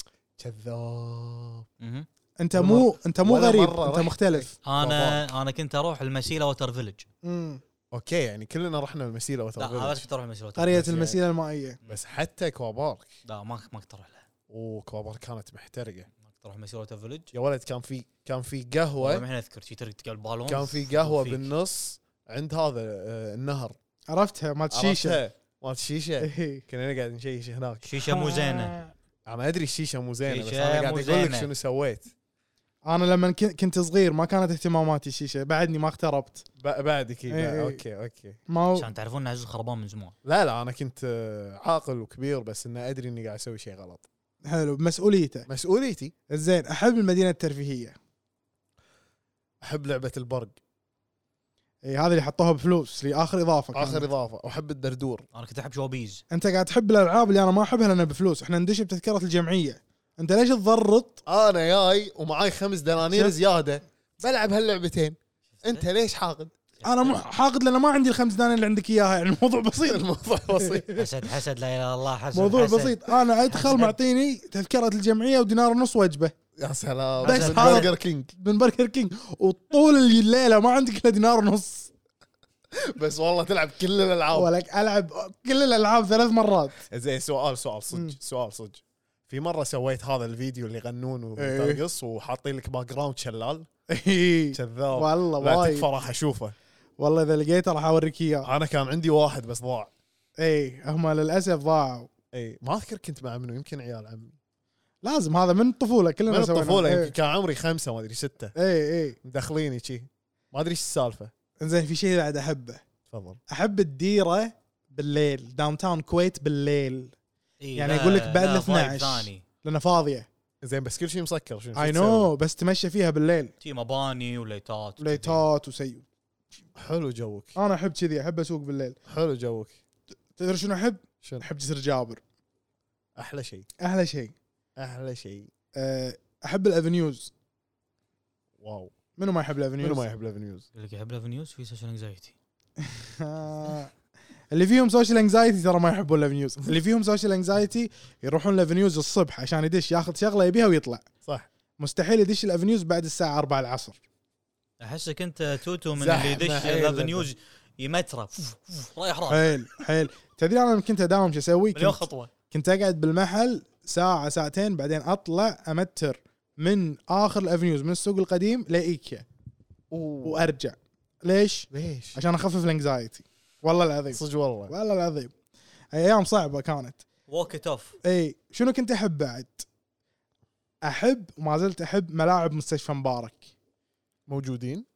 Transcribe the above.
كذاب مهم. انت ولا مو انت مو ولا غريب مرة انت رحت. مختلف انا انا كنت اروح المسيله ووتر فيلج مم. اوكي يعني كلنا رحنا المسيره لا انا بس وتر كنت اروح المسيله ووتر قريه بس يعني- المسيره المائيه بس حتى كوابارك لا ما ما كنت اروح لها وكوابارك كانت محترقه ما كنت تروح مسيره فيلج يا ولد كان في كان في والله قهوه ما اذكر شي ترك تقل بالون كان في قهوه فيك. بالنص عند هذا آه، النهر عرفتها مالت شيشه عرفتها؟ مالت شيشه إيه. كنا نقعد نشيش هناك شيشه مو زينه انا ما ادري الشيشه مو زينه بس شيشة انا قاعد مو اقول لك زينة. شنو سويت انا آه، لما كن- كنت صغير ما كانت اهتماماتي شيشه بعدني ما اقتربت ب- بعدك إيه، إيه، إيه. اوكي اوكي ما هو عشان تعرفون ان عزوز خربان من زمان لا لا انا كنت آه، عاقل وكبير بس اني ادري اني قاعد اسوي شيء غلط حلو مسؤوليته مسؤوليتي زين احب المدينه الترفيهيه احب لعبه البرق اي هذا إيه، اللي حطوها بفلوس لي اخر اضافه كانت. اخر اضافه واحب الدردور انا كنت احب شوبيز انت قاعد تحب الالعاب اللي انا ما احبها لانها بفلوس احنا ندش بتذكره الجمعيه انت ليش تضرط انا جاي ومعاي خمس دنانير شوف. زياده بلعب هاللعبتين انت ليش حاقد؟ انا مو حاقد لان ما عندي الخمس دنانير اللي عندك اياها يعني الموضوع بسيط الموضوع بسيط حسد حسد لا اله الا الله حسد موضوع حسد. بسيط انا ادخل معطيني تذكره الجمعيه ودينار ونص وجبه يا سلام بس من هذا- برجر كينج من برجر كينج وطول الليله ما عندك الا دينار ونص بس والله تلعب كل الالعاب ولك العب كل الالعاب ثلاث مرات زين سؤال سؤال مم. صدق سؤال صدق في مره سويت هذا الفيديو اللي يغنون إيه. وترقص وحاطين لك باك جراوند شلال كذاب والله إيه. لا وايد تكفى راح اشوفه والله اذا لقيته راح اوريك اياه انا كان عندي واحد بس ضاع اي إيه، هم للاسف ضاعوا اي ما اذكر كنت مع منو يمكن عيال عمي لازم هذا من الطفوله من كلنا إيه. الطفوله يمكن كان عمري خمسه ما ادري سته اي اي مدخليني شي ما ادري ايش السالفه زين إيه. في شيء بعد احبه تفضل احب الديره بالليل داون تاون كويت بالليل إيه، يعني لا- يقول لك بعد لا، ال vibe 12. ثاني لانها فاضيه زين بس كل شيء مسكر شنو شو اي تسوي؟ نو بس تمشى فيها بالليل شي مباني وليتات ليتات وسيو حلو جوك انا احب كذي احب اسوق بالليل حلو جوك تدري شنو احب؟ شنو احب جسر جابر احلى شيء احلى شيء احلى شيء أه، احب الافنيوز واو منو ما يحب الافنيوز؟ منو ما يحب الافنيوز يقول لك يحب لافنيوز في سيشن انكزايتي آه. اللي فيهم سوشيال انكزايتي ترى ما يحبون الافنيوز اللي فيهم سوشيال انكزايتي يروحون الافنيوز الصبح عشان يدش ياخذ شغله يبيها ويطلع صح مستحيل يدش الافنيوز بعد الساعه 4 العصر احسك انت توتو من زحمة اللي يدش حيل. لافنيوز يمترى فوف، فوف، رايح رايح حيل حيل تدري انا لما كنت اداوم شو اسوي؟ مليون كنت, خطوه كنت اقعد بالمحل ساعه ساعتين بعدين اطلع امتر من اخر الافنيوز من السوق القديم لايكيا وارجع ليش؟ ليش عشان اخفف الانكزايتي والله العظيم صدق والله والله العظيم ايام صعبه كانت ووك ات اوف اي شنو كنت احب بعد؟ احب وما زلت احب ملاعب مستشفى مبارك موجودين